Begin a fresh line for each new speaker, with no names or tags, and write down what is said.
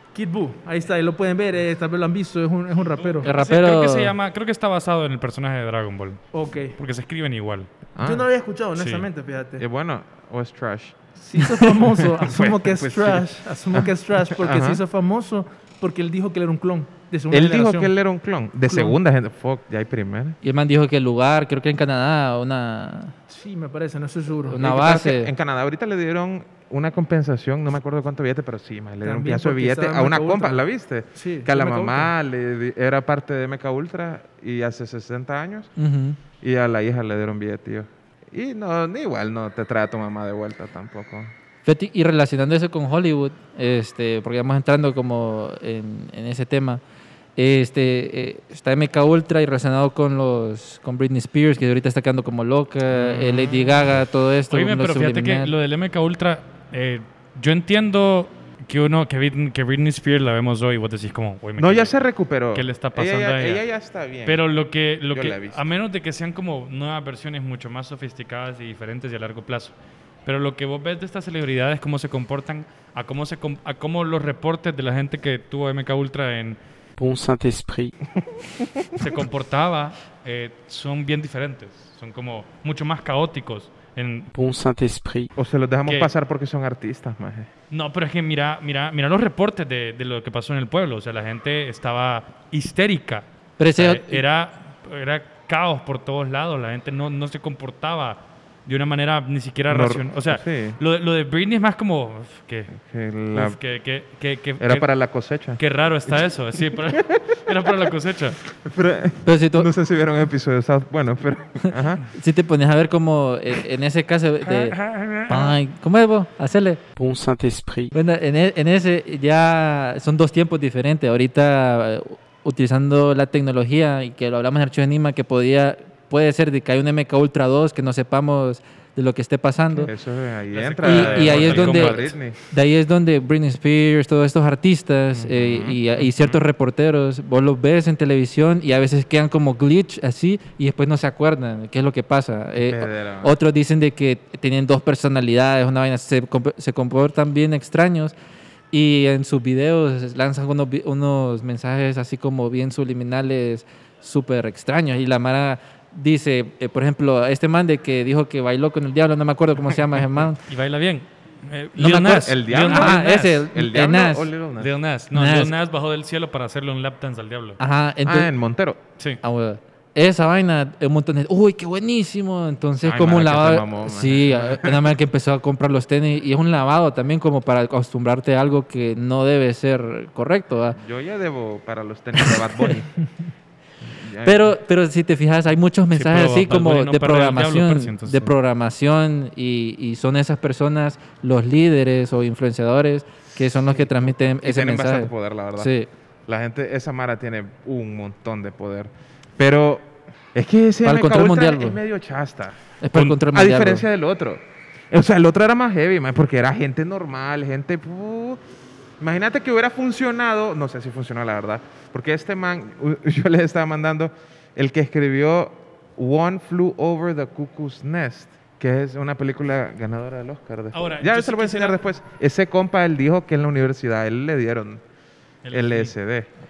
Kid Buu, ahí está, ahí lo pueden ver, eh, tal vez lo han visto, es un, es un rapero.
El
Sí, creo
rapero.
que se llama, creo que está basado en el personaje de Dragon Ball,
Ok.
porque se escriben igual.
Ah, Eh,
Yo no lo había escuchado,
Sí.
honestamente, fíjate.
¿Es bueno o es trash?
Se hizo famoso, asumo
Bueno,
que es
pues sí.
trash, asumo que es trash, porque
Ajá.
se hizo famoso porque él dijo que él era un clon de segunda
Él dijo
generación.
que él era un clon. De
Clon.
segunda gente. Fuck, ya hay primera.
Y el man dijo que el lugar, creo que en Canadá, una.
Sí, me parece, no estoy seguro.
Una
Y creo
base.
que En Canadá ahorita le dieron una compensación, no me acuerdo cuánto billete, pero sí, ma, le dieron un
También
pedazo de
porque
billete
estaba
a una
Mecha
compa,
Ultra.
¿la viste?
Sí,
que a la
MK Ultra.
mamá le di- era parte de MK Ultra y hace 60 años
Ujú.
y a la hija le dieron billete, tío. Y no, ni igual no te trae a tu mamá de vuelta tampoco.
Fíjate, Y relacionando eso con Hollywood, este, porque vamos entrando como en, en ese tema, este, eh, está MK Ultra y relacionado con los con Britney Spears, que ahorita está quedando como loca, eh, Lady Gaga, todo esto.
Ah. Oíme,
lo
pero fíjate que
subliminal.
lo del MK Ultra, eh, yo entiendo que uno, que Britney, que Britney Spears la vemos hoy, vos decís como, "Oíme,
No,
¿qué
ya
le-
se recuperó.
¿Qué le está
Ella
pasando
ya-
a ella?
ya está bien.
Pero lo que, lo
Yo la he
que
visto.
a menos de que sean como nuevas versiones mucho más sofisticadas y diferentes y a largo plazo. Pero lo que vos ves de estas celebridades, cómo se comportan, a cómo, se com- a cómo los reportes de la gente que tuvo MK Ultra en,
Bon Saint-Esprit,
se comportaba, eh, son bien diferentes. Son como mucho más caóticos. En,
Bon Saint-Esprit,
o se los dejamos
¿Qué?
pasar porque son artistas, maje.
no, pero es que mira, mira, mira los reportes de, de lo que pasó en el pueblo. O sea, la gente estaba histérica.
Pero
O sea,
ese-
Ah, era, era caos por todos lados. La gente no, no se comportaba de una manera ni siquiera
No,
racional. O sea,
sí.
lo, de- lo de Britney es más como... uf, que,
Que la-
uf, que- que- que- que-
era
que-
para la cosecha.
Qué raro está eso. Sí, para- era para la cosecha.
Pero-
pero si tú-
no sé si vieron el episodio de South. Bueno, pero. Ajá.
Si te pones a ver como eh, en ese caso
Ah,
de... Ay, ¿Cómo es vos? Hacerle.
Bon Saint-Esprit,
Bueno, en, e- en ese ya son dos tiempos diferentes. Ahorita eh, utilizando la tecnología y que lo hablamos en Archivo Enigma que podía, puede ser de que hay un MK Ultra 2 que no sepamos de lo que esté pasando.
Eso es- ahí
La
entra.
secuela
Y- y
eh,
ahí es
como
donde-
Britney.
De ahí es donde Britney Spears, todos estos artistas eh, y, y ciertos reporteros, vos los ves en televisión y a veces quedan como glitch así y después no se acuerdan qué es lo que pasa. Eh,
Pedera.
otros dicen de que tienen dos personalidades, una vaina, se, comp- se comportan bien extraños y en sus videos lanzan unos, vi- unos mensajes así como bien subliminales, súper extraños y la Mara... Dice, eh, por ejemplo, este man de que dijo que bailó con el diablo, no me acuerdo cómo se llama ese man.
Y baila bien. Eh,
No me
Lil
acuerdo.
Nas.
El
Lil
diablo.
Nas.
Ah, ese, el,
¿El
el
diablo
Nas.
o Little Nas? Ah,
Lil Nas. No,
Nas.
Lil Nas bajó del cielo para hacerle un lap dance al diablo.
Ajá, entonces,
Ah, en Montero.
Sí.
ah, huevo. esa vaina, un montón de uy, qué buenísimo. Entonces,
Ay,
como un
mara, que se
lavado.
mamó, man.
sí, a- una manera que empezó a comprar los tenis y es un lavado también, como para acostumbrarte a algo que no debe ser correcto. ¿va?
Yo ya debo para los tenis de Bad Bunny. Ya-
Pero, pero si te fijas, hay muchos mensajes
pero
así
Bad
como
Bunny no
de
perrea al diablo,
programación,
parce, entonces.
de programación y, y son esas personas los líderes o influenciadores que son los que transmiten
Y
ese
tienen
mensaje.
bastante poder, la verdad.
Sí.
La gente, esa Mara tiene un montón de poder. Pero es que ese
Para el
MK
control
Ultra
mundial,
es
bro.
medio chasta.
Es para
Con-
el control
A
mundial, bro.
diferencia del otro. O sea, el otro era más heavy, man, porque era gente normal, gente... pu- Imagínate que hubiera funcionado, no sé si funcionó la verdad, porque este man, u- yo les estaba mandando el que escribió One Flew Over the Cuckoo's Nest. que es una película ganadora del Oscar. después.
Ahora,
ya
yo
se lo
sí
voy a enseñar
quisiera-
después. Ese compa, él dijo que en la universidad, él le dieron LSD.